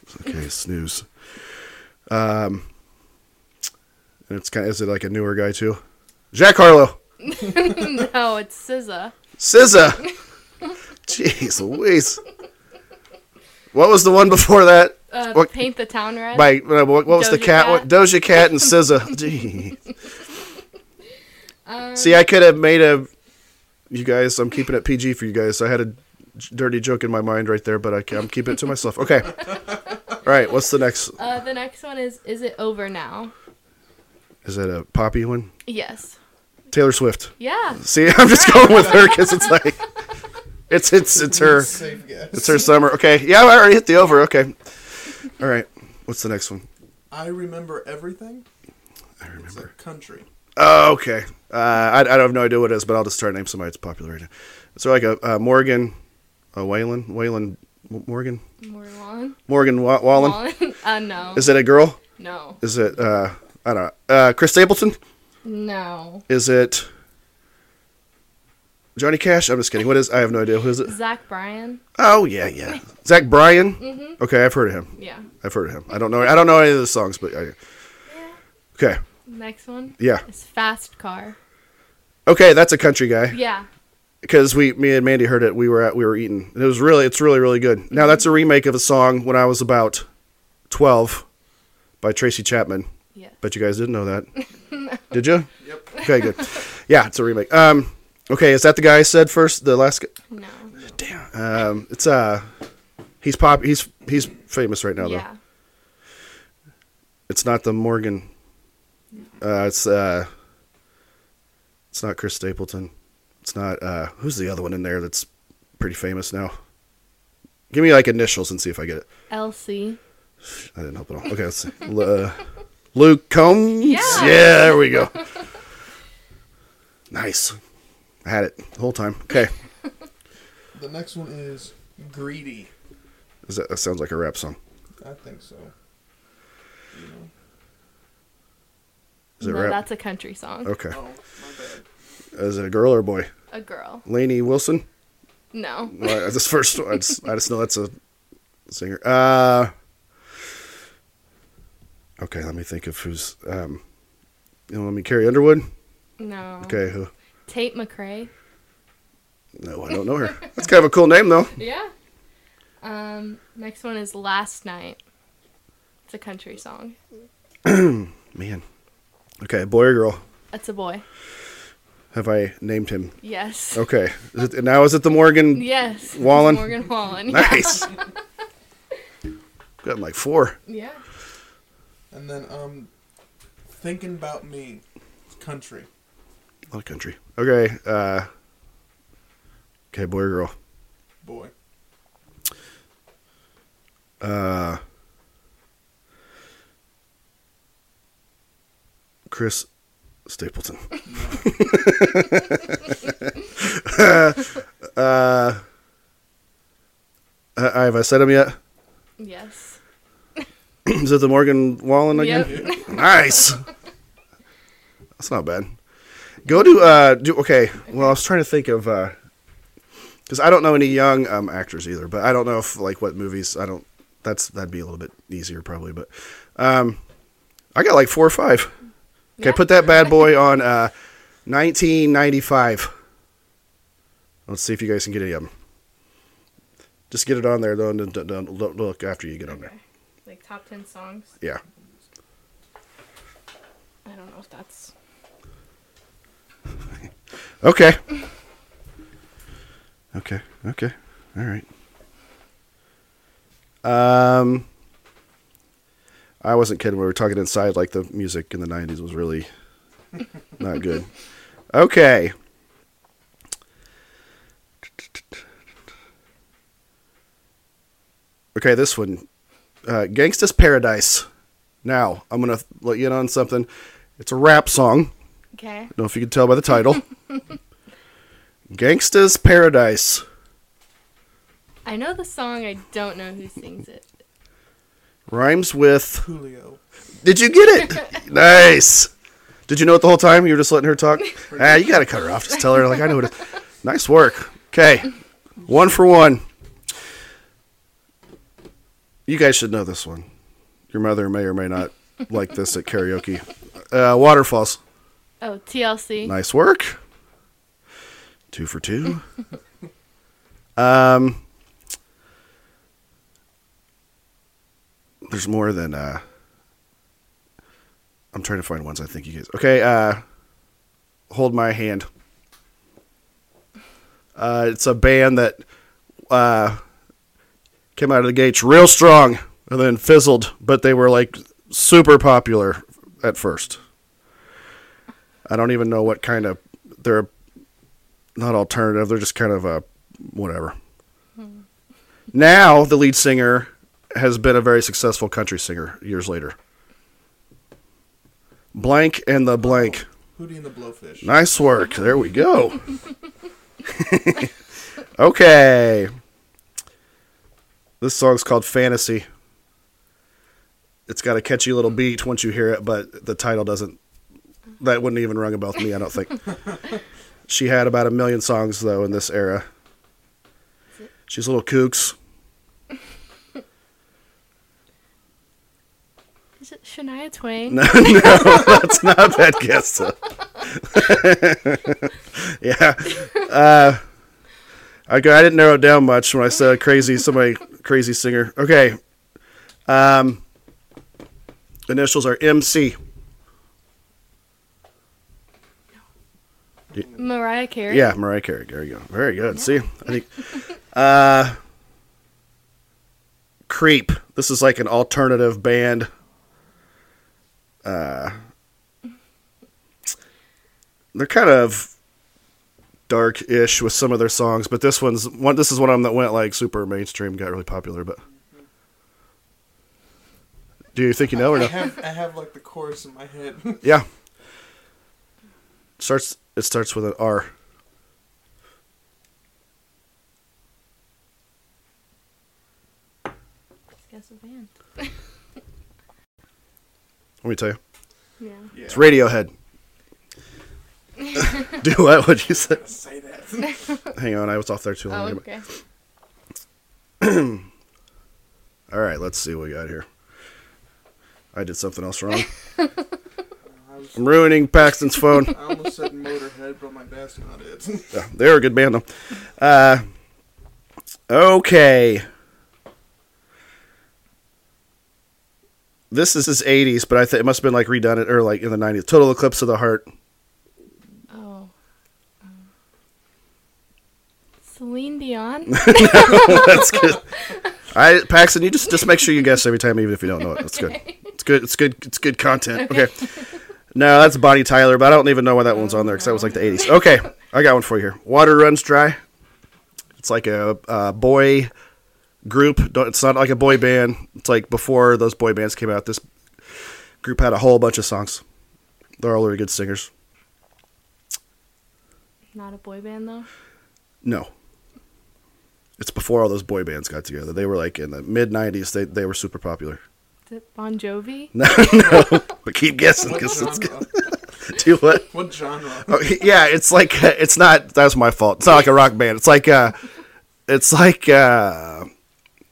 Okay, snooze. Um, and it's kind of, is it like a newer guy too? Jack Harlow, no, it's SZA. SZA. Jeez Louise. What was the one before that? Uh, What- Paint the Town Red. By uh, what, what was the Doja cat? Cat. What, Doja Cat and SZA. Jeez. Um, See, I could have made a. You guys, I'm keeping it PG for you guys. I had a j- dirty joke in my mind right there, but I, ca- I'm keeping it to myself. Okay. All right. What's the next? Uh, the next one is Is It Over Now? Is that a poppy one? Yes. Taylor Swift. Yeah. See, I'm just going with her because it's like, it's it's it's her, Safe guess. it's her summer. Okay, yeah, I already hit the over. Okay, all right. What's the next one? I remember everything. I It's remember. like country. Oh, okay. Uh, I I don't have no idea what it is, but I'll just try to name somebody that's popular right now. So like a, uh Morgan, a Waylon, Waylon, M- Morgan, Morwan. Morgan Wa- Wallen. Wallen? Uh, no. Is it a girl? no. Is it uh, I don't know. Uh, Chris Stapleton? No. Is it Johnny Cash? I'm just kidding. What is? I have no idea. Who is it? Zach Bryan? Oh yeah, yeah. Zach Bryan. Mhm. Okay, I've heard of him. Yeah. I've heard of him. I don't know. I don't know any of the songs, but I, okay, Next one yeah, is Fast Car. okay. That's a country guy Yeah. because we, me and Mandy heard it. We were at, we were eating. And it was really, it's really, really good. Now that's a remake of a song when I was about twelve by Tracy Chapman. Yes. Bet you guys didn't know that, did you? Yep. Okay, good. Yeah, it's a remake. Um, okay, is that the guy I said first? The last. Guy? No. Damn. Um, it's uh, he's pop. He's he's famous right now though. yeah. It's not the Morgan. Uh, it's uh, it's not Chris Stapleton. It's not uh, who's the other one in there that's pretty famous now. Give me like initials and see if I get it. Elsie. I didn't help at all. Okay, let's see. L- uh, Luke Combs. Yeah. there we go. nice. I had it the whole time. Okay, The next one is greedy. Is that, that sounds like a rap song. I think so. You know. Is it no, rap? that's a country song. Okay. Oh, my bad. Is it a girl or a boy? A girl. Lainey Wilson. No. Well, this first one, I just, I just know that's a singer. Uh, okay, let me think of who's. Um, you know, let me Carrie Underwood. No. Okay, who? Tate McRae. No, I don't know her. That's kind of a cool name though. Yeah. Um, next one is Last Night. It's a country song. Man. Okay, boy or girl? That's a boy. Have I named him? Yes. Okay. Is it, now is it the Morgan? Yes. It's Wallen. Morgan Wallen. Nice. Got like four. Yeah. And then um, thinking about me, country. A lot of country. Okay. Uh, okay, boy or girl? Boy, Uh, Chris Stapleton. uh, uh, have I said him yet? Yes. Is it the Morgan Wallen again? Yep. Nice. That's not bad. Go to uh, do okay. Well, I was trying to think of because I don't know any young um, actors either, but I don't know if like what movies. I don't. That's that'd be a little bit easier probably, but um, I got like four or five. Okay, Yeah. put that bad boy on uh, 1995. Let's see if you guys can get any of them. Just get it on there. Don't, don't, don't, don't look after you get on there. Okay. Like top ten songs. Yeah. I don't know if that's Okay. Okay. Okay. All right. Um, I wasn't kidding. We were talking inside, like the music in the '90s was really not good. Okay. Okay, this one, uh, "Gangsta's Paradise." Now I'm gonna let you in on something. It's a rap song okay. don't know if you can tell by the title. Gangsta's Paradise. I know the song. I don't know who sings it. Rhymes with. Julio. Did you get it? nice. Did you know it the whole time? You were just letting her talk? ah, you got to cut her off. Just tell her, like, I know it. is. Nice work. Okay. One for one. You guys should know this one. Your mother may or may not like this at karaoke. Uh, waterfalls. Oh, TLC. Nice work. Two for two. um, there's more than uh. I'm trying to find ones I think you guys. Okay, uh, hold my hand. Uh, it's a band that uh, came out of the gates real strong and then fizzled, but they were like super popular at first. I don't even know what kind of they're not alternative. They're just kind of a whatever. Now the lead singer has been a very successful country singer years later. Blank and the blank. Hootie and the Blowfish. Nice work. There we go. okay. This song's called Fantasy. It's got a catchy little beat once you hear it, but the title doesn't. That wouldn't even rung a bell to me, I don't think. she had about a million songs, though, in this era. She's a little kooks. Is it Shania Twain? No, no, that's not that guess. though. yeah. Uh, I, go- I didn't narrow it down much when I said crazy, somebody, crazy singer. Okay. Um, initials are MC. Mariah Carey. Yeah, Mariah Carey. There you go. Very good. See, I think. Uh, Creep. This is like an alternative band. uh, they're kind of dark-ish with some of their songs, but this one's one. This is one of them that went like super mainstream, got really popular. But do you think you know or I no? have, I have like the chorus in my head. Yeah. Starts. It starts with an R. Guess the band. Let me tell you, Yeah. yeah. it's Radiohead. do what? What'd you say? Say that. Hang on, I was off there too Oh, long. okay. All right, let's see what we got here. I did something else wrong. I, was, I'm ruining Paxton's phone. I almost said Motorhead, but I'm like, that's not it. Yeah, they're a good band though. Uh, okay. This is his 80s, but I think it must have been like redone it or like in the 90s. Total Eclipse of the Heart. Oh. um, Celine Dion? That's good. I Paxton, you just just make sure you guess every time, even if you don't know it. That's good. It's good. It's good. It's good content. Okay. No, that's Bonnie Tyler, but I don't even know why that one's on there because that was like the '80s. Okay, I got one for you here. Water runs dry. It's like a, uh boy group. Don't- It's not like a boy band. It's like before those boy bands came out. This group had a whole bunch of songs. They're all really good singers. Not a boy band, though. No. It's before all those boy bands got together. They were like in the mid '90s. They they were super popular. Is it Bon Jovi? No, no. But keep guessing What because it's genre? do what? What genre? Oh, yeah, it's like uh, it's not. That's my fault. It's not like a rock band. It's like uh, it's like uh,